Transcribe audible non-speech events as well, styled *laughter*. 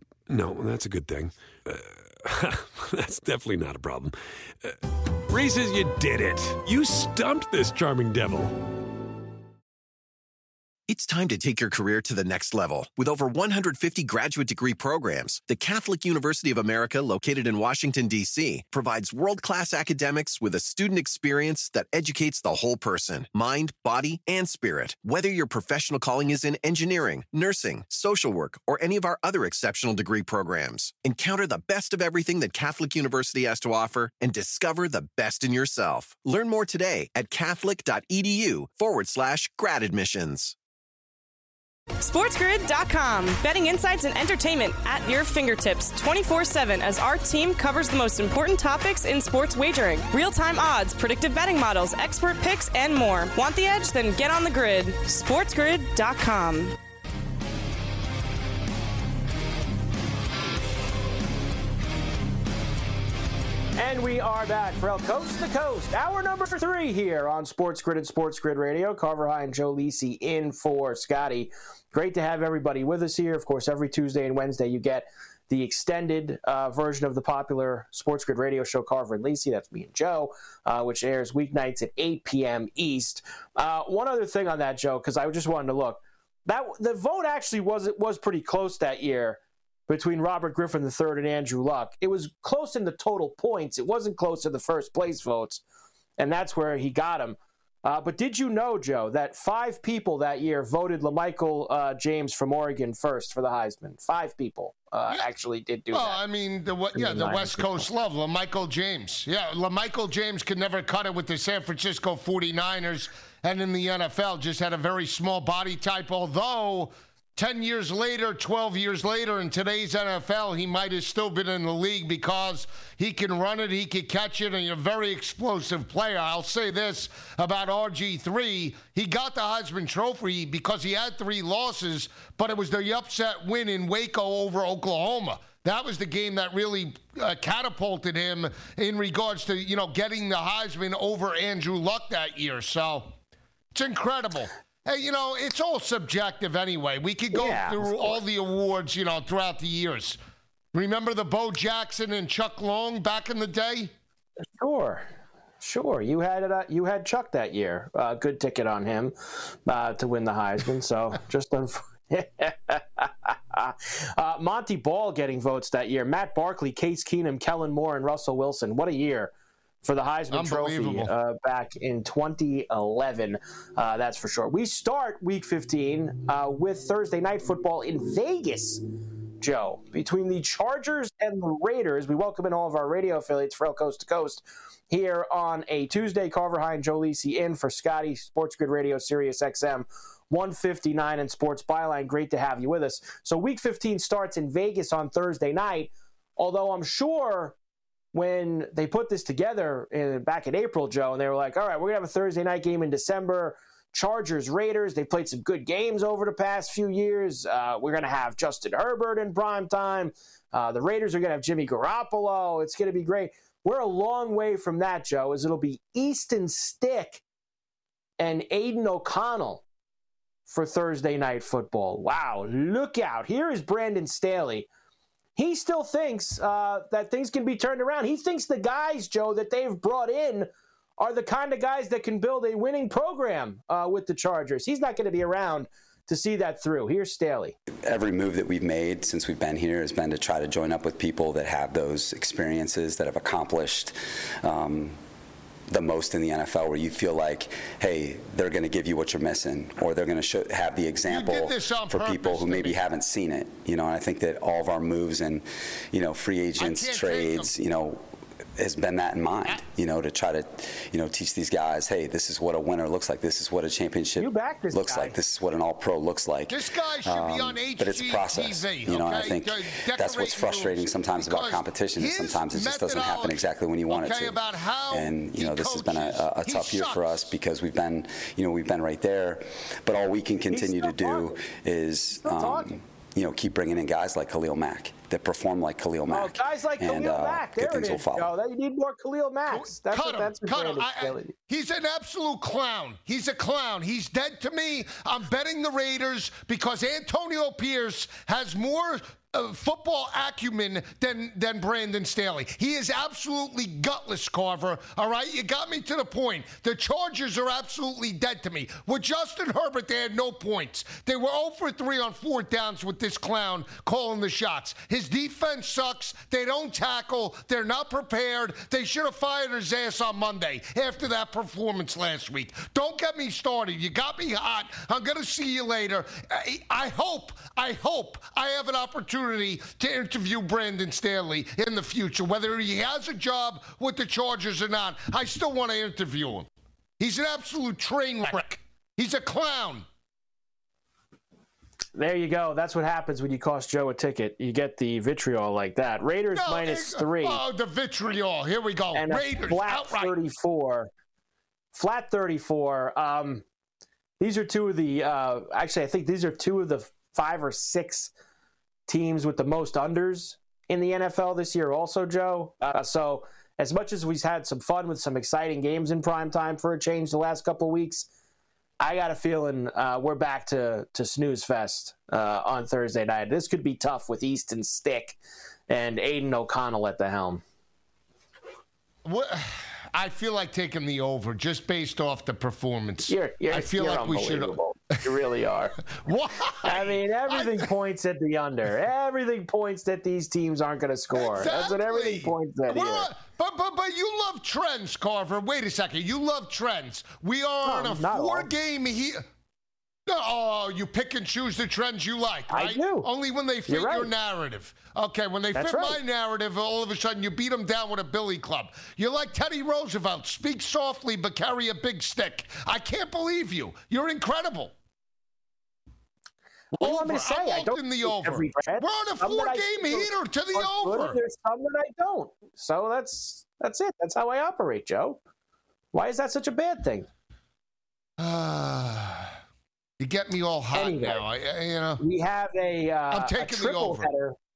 no, that's a good thing. Uh, *laughs* that's definitely not a problem. Uh, Reese's, you did it. You stumped this charming devil. It's time to take your career to the next level. With over 150 graduate degree programs, the Catholic University of America, located in Washington, D.C., provides world class academics with a student experience that educates the whole person mind, body, and spirit. Whether your professional calling is in engineering, nursing, social work, or any of our other exceptional degree programs, encounter the best of everything that Catholic University has to offer and discover the best in yourself. Learn more today at catholic.edu forward slash grad admissions. SportsGrid.com. Betting insights and entertainment at your fingertips 24 7 as our team covers the most important topics in sports wagering real time odds, predictive betting models, expert picks, and more. Want the edge? Then get on the grid. SportsGrid.com. And we are back from coast to coast. Hour number three here on Sports Grid and Sports Grid Radio. Carver High and Joe Lisi in for Scotty. Great to have everybody with us here. Of course, every Tuesday and Wednesday you get the extended uh, version of the popular Sports Grid radio show Carver and Lisi. That's me and Joe, uh, which airs weeknights at 8 p.m. East. Uh, one other thing on that, Joe, because I just wanted to look. That the vote actually was was pretty close that year between Robert Griffin III and Andrew Luck. It was close in the total points. It wasn't close in the first place votes, and that's where he got him. Uh, but did you know, Joe, that five people that year voted LaMichael uh, James from Oregon first for the Heisman? Five people uh, yeah. actually did do well, that. I mean, the yeah, the West people. Coast love LaMichael James. Yeah, LaMichael James could never cut it with the San Francisco 49ers and in the NFL. Just had a very small body type, although – 10 years later, 12 years later, in today's NFL, he might have still been in the league because he can run it, he can catch it, and he's a very explosive player. I'll say this about RG3. He got the Heisman Trophy because he had three losses, but it was the upset win in Waco over Oklahoma. That was the game that really uh, catapulted him in regards to, you know, getting the Heisman over Andrew Luck that year. So it's incredible. Hey, you know, it's all subjective anyway. We could go yeah, through all the awards, you know, throughout the years. Remember the Bo Jackson and Chuck Long back in the day? Sure. Sure, you had it. Uh, you had Chuck that year. Uh, good ticket on him uh, to win the Heisman. So *laughs* just *laughs* uh, Montee Ball getting votes that year. Matt Barkley, Case Keenum, Kellen Moore, and Russell Wilson. What a year! For the Heisman Trophy uh, back in 2011. Uh, that's for sure. We start Week 15 uh, with Thursday night football in Vegas. Joe, between the Chargers and the Raiders, we welcome in all of our radio affiliates El Coast to Coast here on a Tuesday. Carver High and Joe Lisi in for Scotty Sports Grid Radio Sirius XM 159 and Sports Byline. Great to have you with us. So Week 15 starts in Vegas on Thursday night. Although I'm sure when they put this together in, back in April, Joe, and they were like, all right, we're going to have a Thursday night game in December. Chargers, Raiders, they played some good games over the past few years. Uh, we're going to have Justin Herbert in prime time. Uh, the Raiders are going to have Jimmy Garoppolo. It's going to be great. We're a long way from that, Joe, as it'll be Easton Stick and Aidan O'Connell for Thursday night football. Wow, look out. Here is Brandon Staley he still thinks uh, that things can be turned around. He thinks the guys, Joe, that they've brought in are the kind of guys that can build a winning program uh, with the Chargers. He's not going to be around to see that through. Here's Staley. Every move that we've made since we've been here has been to try to join up with people that have those experiences, that have accomplished. Um, the most in the NFL, where you feel like, hey, they're going to give you what you're missing, or they're going to have the example for people who maybe haven't seen it. You know, and I think that all of our moves and, you know, free agents, trades, you know, has been that in mind, you know, to try to, you know, teach these guys, hey, this is what a winner looks like. This is what a championship looks guy. like. This is what an all-pro looks like. This guy should um, be on HG But it's a process, you know, okay? and I think that's what's frustrating sometimes about competition. Is sometimes it just doesn't happen exactly when you want okay, it to. and you know, this has been a, a tough year for us because we've been, you know, we've been right there. But all we can continue to do is. Um, you know, keep bringing in guys like Khalil Mack that perform like Khalil oh, Mack. Oh, guys like and, Khalil uh, Mack. There it is. Joe. You need more Khalil Macks. That's cut what, him. That's cut him. I, I, he's an absolute clown. He's a clown. He's dead to me. I'm betting the Raiders because Antonio Pierce has more uh, football acumen than than Brandon Staley. He is absolutely gutless, Carver. All right, you got me to the point. The Chargers are absolutely dead to me. With Justin Herbert, they had no points. They were 0 for 3 on fourth downs with this clown calling the shots. His defense sucks. They don't tackle. They're not prepared. They should have fired his ass on Monday after that performance last week. Don't get me started. You got me hot. I'm gonna see you later. I, I hope, I hope I have an opportunity opportunity to interview Brandon Staley in the future, whether he has a job with the Chargers or not. I still want to interview him. He's an absolute train wreck. He's a clown. There you go. That's what happens when you cost Joe a ticket. You get the vitriol like that. Raiders no, minus three. Oh, the vitriol. Here we go. And Raiders flat outright. 34. Flat 34. Um, these are two of the, uh, actually, I think these are two of the five or six teams with the most unders in the NFL this year, also, Joe. Uh, so, as much as we've had some fun with some exciting games in prime time for a change the last couple weeks, I got a feeling uh, we're back to to snooze fest uh, on Thursday night. This could be tough with Easton Stick and Aidan O'Connell at the helm. What? I feel like taking the over just based off the performance. You're, you're, I feel like we should. You really are. *laughs* Why? I mean, everything I... points at the under. Everything points that these teams aren't going to score. Exactly. That's what everything points at. Here. But but but you love trends, Carver. Wait a second. You love trends. We are no, on a four-game here. Oh, you pick and choose the trends you like, right? I do. Only when they fit right. your narrative. Okay, when they That's fit right. my narrative, all of a sudden you beat them down with a billy club. You're like Teddy Roosevelt. Speak softly, but carry a big stick. I can't believe you. You're incredible. What do you want me to say? I'm I don't in the over. We're on a four-game heater to the over. There's some that I don't. So that's that's it. That's how I operate, Joe. Why is that such a bad thing? *sighs* You get me all hot anyway, now. I, you know, we have a, uh, I'm taking a triple the over. header.